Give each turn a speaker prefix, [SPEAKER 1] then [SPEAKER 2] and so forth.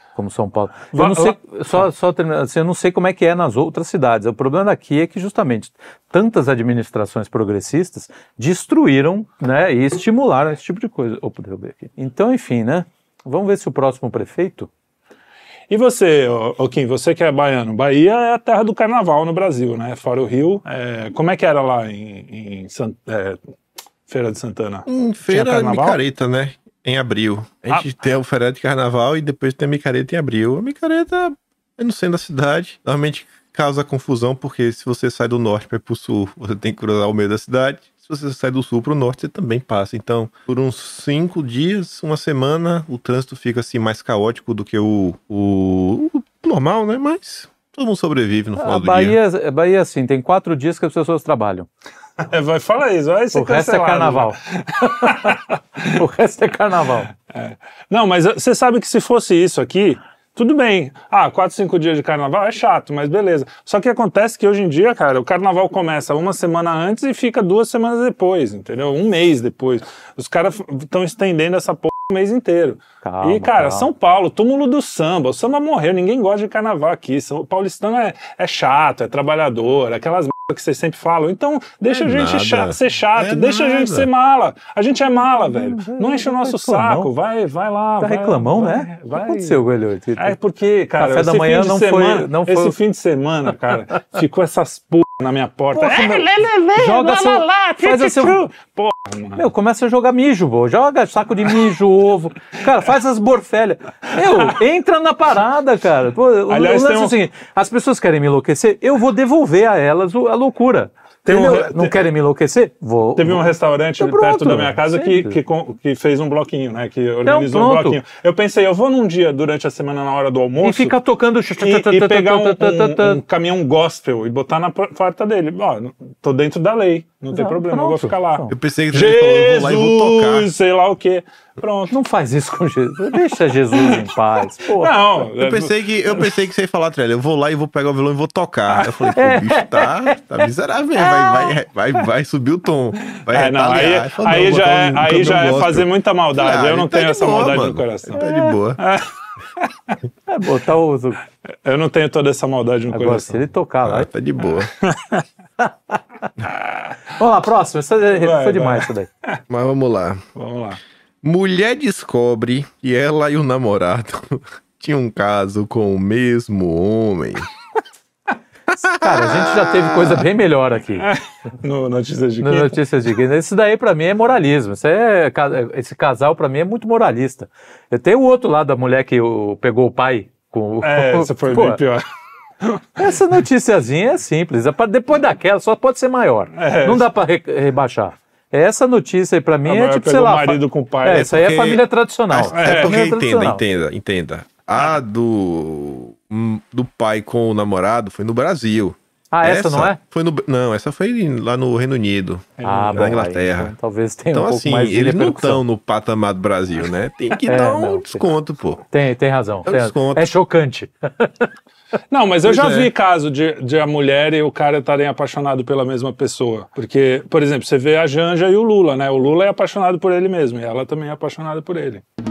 [SPEAKER 1] Como São Paulo. Eu
[SPEAKER 2] Va-
[SPEAKER 1] não sei, só, só terminando, assim, eu não sei como é que é nas outras cidades. O problema daqui é que justamente tantas administrações progressistas destruíram, né, e estimularam esse tipo de coisa. Opa, derrubei aqui. Então, enfim, né? Vamos ver se o próximo prefeito
[SPEAKER 2] E você, ô, ô Kim, você que é baiano, Bahia é a terra do carnaval no Brasil, né? Fora o Rio. é, como é que era lá em, em San- é, Feira de Santana?
[SPEAKER 3] Em feira de micareta, né? Em abril. A gente tem o feriado de carnaval e depois tem a micareta em abril. A micareta é no centro da cidade. Normalmente causa confusão, porque se você sai do norte para ir pro sul, você tem que cruzar o meio da cidade. Se você sai do sul para o norte, você também passa. Então, por uns cinco dias, uma semana, o trânsito fica assim mais caótico do que o, o, o normal, né? Mas todo mundo sobrevive no final
[SPEAKER 1] A
[SPEAKER 3] do dia.
[SPEAKER 1] Bahia, Bahia, assim, tem quatro dias que as pessoas trabalham.
[SPEAKER 2] É, vai, fala isso, vai ser
[SPEAKER 1] O resto é
[SPEAKER 2] cancelado,
[SPEAKER 1] carnaval. o resto é carnaval.
[SPEAKER 2] Não, mas você sabe que se fosse isso aqui, tudo bem. Ah, quatro, cinco dias de carnaval é chato, mas beleza. Só que acontece que hoje em dia, cara, o carnaval começa uma semana antes e fica duas semanas depois, entendeu? Um mês depois. Os caras estão estendendo essa porra o mês inteiro.
[SPEAKER 1] Calma,
[SPEAKER 2] e, cara,
[SPEAKER 1] calma.
[SPEAKER 2] São Paulo, túmulo do samba. O samba morreu, ninguém gosta de carnaval aqui. São, o paulistano é, é chato, é trabalhador, aquelas que vocês sempre falam. Então, deixa
[SPEAKER 3] É
[SPEAKER 2] a gente
[SPEAKER 3] nada.
[SPEAKER 2] cha- ser chato,
[SPEAKER 3] É
[SPEAKER 2] deixa a gente
[SPEAKER 3] nada.
[SPEAKER 2] ser mala. A gente é mala, velho. Não enche o nosso saco. Vai, vai lá.
[SPEAKER 1] Tá
[SPEAKER 2] vai-
[SPEAKER 1] reclamão,
[SPEAKER 2] vai-
[SPEAKER 1] né? O que
[SPEAKER 2] vai-
[SPEAKER 1] aconteceu, Goelho?
[SPEAKER 2] é porque, cara,
[SPEAKER 1] Café da
[SPEAKER 2] esse
[SPEAKER 1] manhã
[SPEAKER 2] fim de
[SPEAKER 1] não foi-
[SPEAKER 2] semana,
[SPEAKER 1] não foi-
[SPEAKER 2] Esse fim de semana, cara, ficou essas p na minha porta.
[SPEAKER 1] Porra,
[SPEAKER 2] É,
[SPEAKER 1] meu-
[SPEAKER 2] lê, lê, lê,
[SPEAKER 1] joga
[SPEAKER 2] lá,
[SPEAKER 1] seu-
[SPEAKER 2] lá, lá,
[SPEAKER 1] faz o seu-.
[SPEAKER 2] Porra, mano.
[SPEAKER 1] Meu, começa a jogar mijo, pô. Joga saco de mijo, ovo. Cara, faz as borfelhas. Meu, entra na parada, cara. Pô,
[SPEAKER 2] Aliás,
[SPEAKER 1] o lance é
[SPEAKER 2] um-
[SPEAKER 1] o seguinte: as pessoas querem me enlouquecer, eu vou devolver a elas a loucura.
[SPEAKER 2] Tem um
[SPEAKER 1] Não querem me enlouquecer? Vou.
[SPEAKER 2] Teve um restaurante
[SPEAKER 1] Então
[SPEAKER 2] perto da minha casa que, que, que fez um bloquinho, né? Que organizou um bloquinho. Eu pensei, eu vou num dia durante a semana na hora do almoço
[SPEAKER 1] E fica tocando.
[SPEAKER 2] e, e pegar um, um- um caminhão gospel e botar na por- porta dele. Ó, tô dentro da lei, não tem
[SPEAKER 1] Exato,
[SPEAKER 2] problema, eu vou
[SPEAKER 1] pronto.
[SPEAKER 2] ficar lá.
[SPEAKER 1] Pronto.
[SPEAKER 3] Eu pensei que você falou, eu vou lá e vou tocar.
[SPEAKER 2] Jesus, sei lá o quê. Pronto.
[SPEAKER 1] Não faz isso com Jesus. Deixa Jesus em paz. Porra.
[SPEAKER 2] Não,
[SPEAKER 3] Eu pensei que, eu pensei que você ia falar, Trelli, eu vou lá e vou pegar o violão e vou tocar. Eu falei, pô, o bicho tá, tá miserável, mesmo, vai, vai, vai, vai subir o tom. Vai
[SPEAKER 2] É, não, aí, aí já é,
[SPEAKER 3] um
[SPEAKER 2] aí já é fazer muita maldade.
[SPEAKER 3] Ah,
[SPEAKER 2] eu não
[SPEAKER 3] tá
[SPEAKER 2] tenho
[SPEAKER 3] de
[SPEAKER 2] essa
[SPEAKER 3] boa,
[SPEAKER 2] maldade
[SPEAKER 3] mano.
[SPEAKER 2] no coração.
[SPEAKER 3] Ele Tá de boa.
[SPEAKER 1] É botar o.
[SPEAKER 2] Eu não tenho toda essa maldade no
[SPEAKER 1] Agora, se
[SPEAKER 2] coração.
[SPEAKER 1] ele tocar lá.
[SPEAKER 3] Ah, tá de boa.
[SPEAKER 1] Vamos lá, próximo. Isso aí
[SPEAKER 2] Vai,
[SPEAKER 1] foi
[SPEAKER 2] vai.
[SPEAKER 1] demais isso daí.
[SPEAKER 3] Mas vamos lá.
[SPEAKER 2] Vamos lá.
[SPEAKER 3] Mulher descobre que ela e o namorado tinham um caso com o mesmo homem.
[SPEAKER 1] Cara, a gente já teve coisa bem melhor aqui.
[SPEAKER 2] No Notícias de
[SPEAKER 1] No
[SPEAKER 2] Quinta.
[SPEAKER 1] Notícias de Quinta. Isso daí pra mim é moralismo. Isso é, esse casal pra mim é muito moralista. Eu tenho o outro lado da mulher que pegou o pai com o.
[SPEAKER 2] É, essa foi
[SPEAKER 1] Pô,
[SPEAKER 2] bem pior.
[SPEAKER 1] Essa noticiazinha é simples. É Depois daquela só pode ser maior.
[SPEAKER 2] É.
[SPEAKER 1] Não dá pra re- rebaixar. Essa notícia aí pra mim é tipo, sei lá.
[SPEAKER 2] marido com o pai.
[SPEAKER 1] É,
[SPEAKER 2] É
[SPEAKER 1] isso aí é família tradicional.
[SPEAKER 3] É, porque,
[SPEAKER 1] família
[SPEAKER 3] entenda,
[SPEAKER 1] tradicional.
[SPEAKER 3] entenda, entenda. A do, hum, do pai com o namorado foi no Brasil.
[SPEAKER 1] Ah, essa, não é?
[SPEAKER 3] Foi no, não, essa foi lá no Reino Unido.
[SPEAKER 1] Ah,
[SPEAKER 3] na
[SPEAKER 1] bom, aí,
[SPEAKER 3] Inglaterra.
[SPEAKER 1] então talvez tenha
[SPEAKER 3] Então,
[SPEAKER 1] um pouco
[SPEAKER 3] assim,
[SPEAKER 1] mais de
[SPEAKER 3] eles não estão no patamar do Brasil, né? Tem que
[SPEAKER 1] É,
[SPEAKER 3] dar um
[SPEAKER 1] não,
[SPEAKER 3] desconto, pô.
[SPEAKER 1] Tem, tem razão.
[SPEAKER 3] É um
[SPEAKER 1] tem-
[SPEAKER 3] desconto.
[SPEAKER 1] é chocante.
[SPEAKER 2] Não, mas eu
[SPEAKER 3] Pois
[SPEAKER 2] já
[SPEAKER 3] é.
[SPEAKER 2] vi caso de, de a mulher e o cara estarem apaixonados pela mesma pessoa. Porque, por exemplo, você vê a Janja e o Lula, né? O Lula é apaixonado por ele mesmo e ela também é apaixonada por ele.